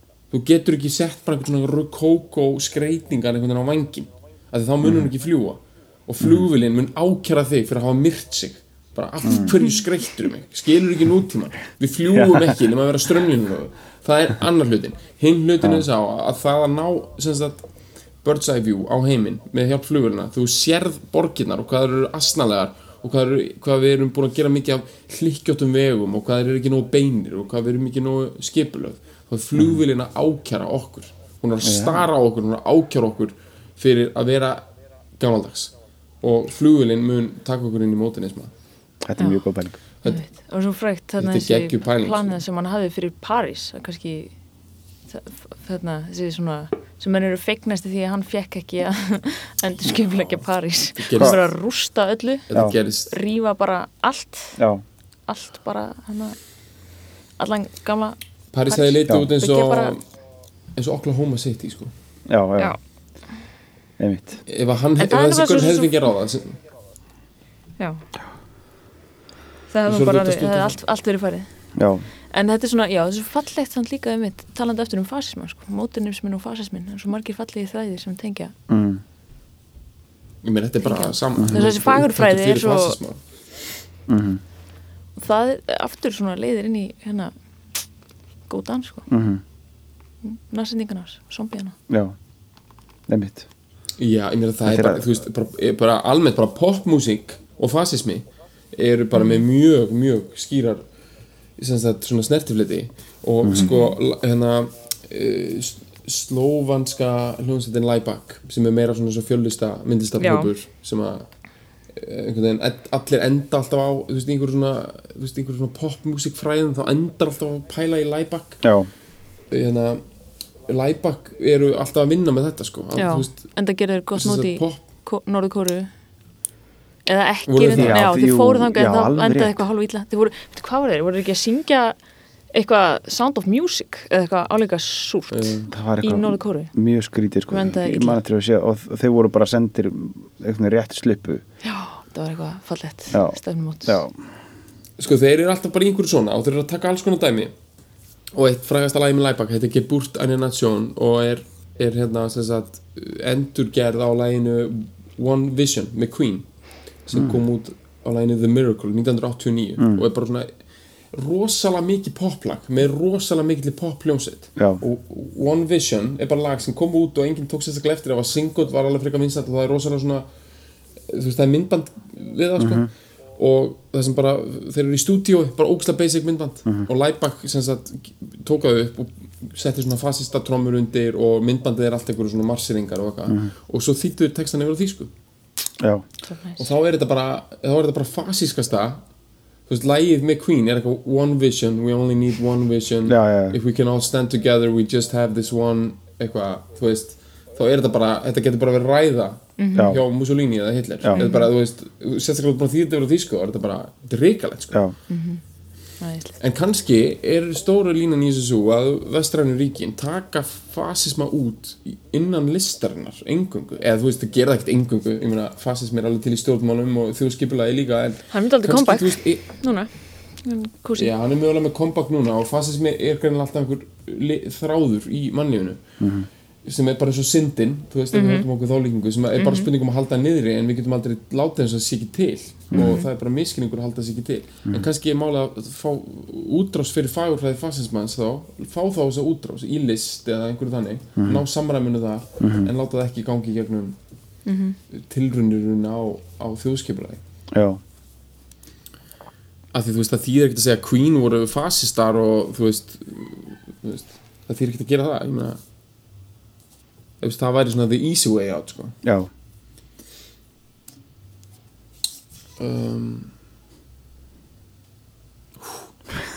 þú getur ekki sett bara einhvern svona kókó skreitingar einhvern veginn á vangin af því þá mun hún ekki fljúa og flugvélin mun ákjara þig fyrir að hafa myrt sig bara af hverju skreittur mig skilur ekki nútíman, við fljúum ekki nema að vera strömlinu það er annar hlutin hinn hlutin er þess á að það að ná sem sagt bird's eye view á heiminn með hjálp flugurina þú sérð borginnar og hvað þær eru asnalegar og hvað, þær eru, hvað við erum búin að gera mikið af hlikkjóttum vegum og hvað þær eru ekki nógu beinir og hvað við erum ekki nógu skipulöð þá er flugvélina Mm. ákjara okkur hún er að stara á okkur, hún er að ákjara okkur fyrir að vera gamaldags og flugvélin mun taka okkur inn í mótinisma þetta er mjög góð pæling Ég veit, og svo frækt þarna Þetta er þessi geggjuð pæling, sko. planið sem hann hafði fyrir París að kannski þa- þarna þessi svona sem hann eru feignasti því að hann fekk ekki að endur skipleggja París hann gerist- var að rústa öllu þetta Já. gerist rífa bara allt já, allt bara hana, allan gamla Paris hefði Já. litið út eins Byggja og bara- eins og Oklahoma City sko já, já, já, einmitt ef, að hann, En ef það er þessi bara gaur svo- hefði ekki ráða sem- já. það Svo hefði bara lítast alveg- út hefði af- allt, allt verið farið já, En þetta er svona, já, þetta er svo fallegt samt líka um mitt, talandi eftir um fasismann, sko, mótinismin og fasismin, það er svo margir fallegi þræðir sem tengja. mm, ég meina þetta er bara saman Þessi fagurfræði er svo- fasisma. Það er aftur svona leiðir inn í hérna góðan, sko, mm nasendingan ás, zombiðana. já einmitt, Já, ég meina Þetta það er er bara, að- þú veist, bara, er bara almennt bara popmúsík og fasismi eru bara með mjög, mjög skýrar sem sagt svona snertifliti og Mhm. sko la- hérna uh, slóvanska hljónsættin Læbak sem er meira svona svo fjöllista myndistafnhópur sem að eh, einhvern veginn, ed- allir enda alltaf á þú veist, einhver svona, þú veist, einhver svona popmúsikfræðin þá endar alltaf á að pæla í Læbak já, hérna Læbak eru alltaf að vinna með þetta sko Að, Já, þú veist, en það gerður gott sem nót sagt, í pop- Ko- Norður-Kóru, eða ekki, Voru reyndar- það- já, Já, þið jú, fóru þangað já, en það alveg endaði rétt. eitthvað hálf illa. Þið voru, veitu, hvað var þeir, voru þeir ekki að syngja eitthvað Sound of Music eða eitthvað áleika súrt það var í eitthvað Norður-Kóru? mjög skrítið sko, Vendaði ég illa. man eftir að sé og þau voru bara sendir eitthvað rétt slippu Já, það var eitthvað fallegt, Já. stefnumót. já, sko þeir eru alltaf bara í einhverju svona og þeir eru að taka alls konar dæmi og eitt frægasta lagi með Læbak heitir Geburt eine Nation og er, er hérna sem sagt endurgerð á laginu One Vision með Queen sem kom út á laginu The Miracle 1989 og er bara svona rosalega mikið poplag með rosalega mikið poppljónsett Já. og One Vision er bara lag sem kom út og enginn tók sérstaklega eftir það var singull, var alveg frekar vinsætt og það er rosalega svona þú veist, það er myndband við það sko. og það sem bara, þeir eru í stúdíu bara ógislega basic myndband og Læbak sem sagt tók það upp og setti svona fasista trommur undir og myndbandið er allt einhverju svona marseringar og eitthvað og svo þýttu þeir textan yfir á þýsku já, og þá er þetta bara, þá er þetta bara fasískasta þú veist, lægið með Queen er eitthvað one vision, we only need one vision Já, já, já. if we can all stand together we just have this one, eitthvað, þú veist þá er þetta bara, þetta getur bara verið ræða Já. hjá Mussolini eða Hitler Mhm. Já. þetta er bara, þú veist, sérstaklega búin að þýða þetta verið því sko, er þetta bara, þetta er reikalegt sko já, Æðislegt. en kannski er stóra línan í þessu svo að vestrænu ríkin taka fasisma út í- innan listarinnar engungu, eða þú veist það gera það ekkert engungu, ég meina fasismi er alveg til í stjórnmálum og þjóðskipulagi líka en Hann myndi aldrei kannski, comeback. þú veist, e- Núna, kúsi Já, hann er mögulega með comeback núna og fasismi er greinilega alltaf einhver li- þráður í mannlífinu sem er bara eins og syndin, þú veist, mm -hmm. við okkur þálíkingu sem er bara spurning um að halda hann niðri en við getum aldrei látið eins og það sé ekki til og það er bara miskinningur að halda það sé ekki til en kannski er mála að fá útrás fyrir fagurfræði fasismans þá fá þá þess að útrás í list eða einhverju þannig, ná samræminu það en láta það ekki gangi í gegnum tilruniruna á, á þjóðskipulæði já, að því þú veist það þýðir ekkert að segja Queen voru fasistar og þú veist, þú veist það þýðir ekkert að gera það ég meina þú veist, það væri svona the easy way out sko. já. um, hú,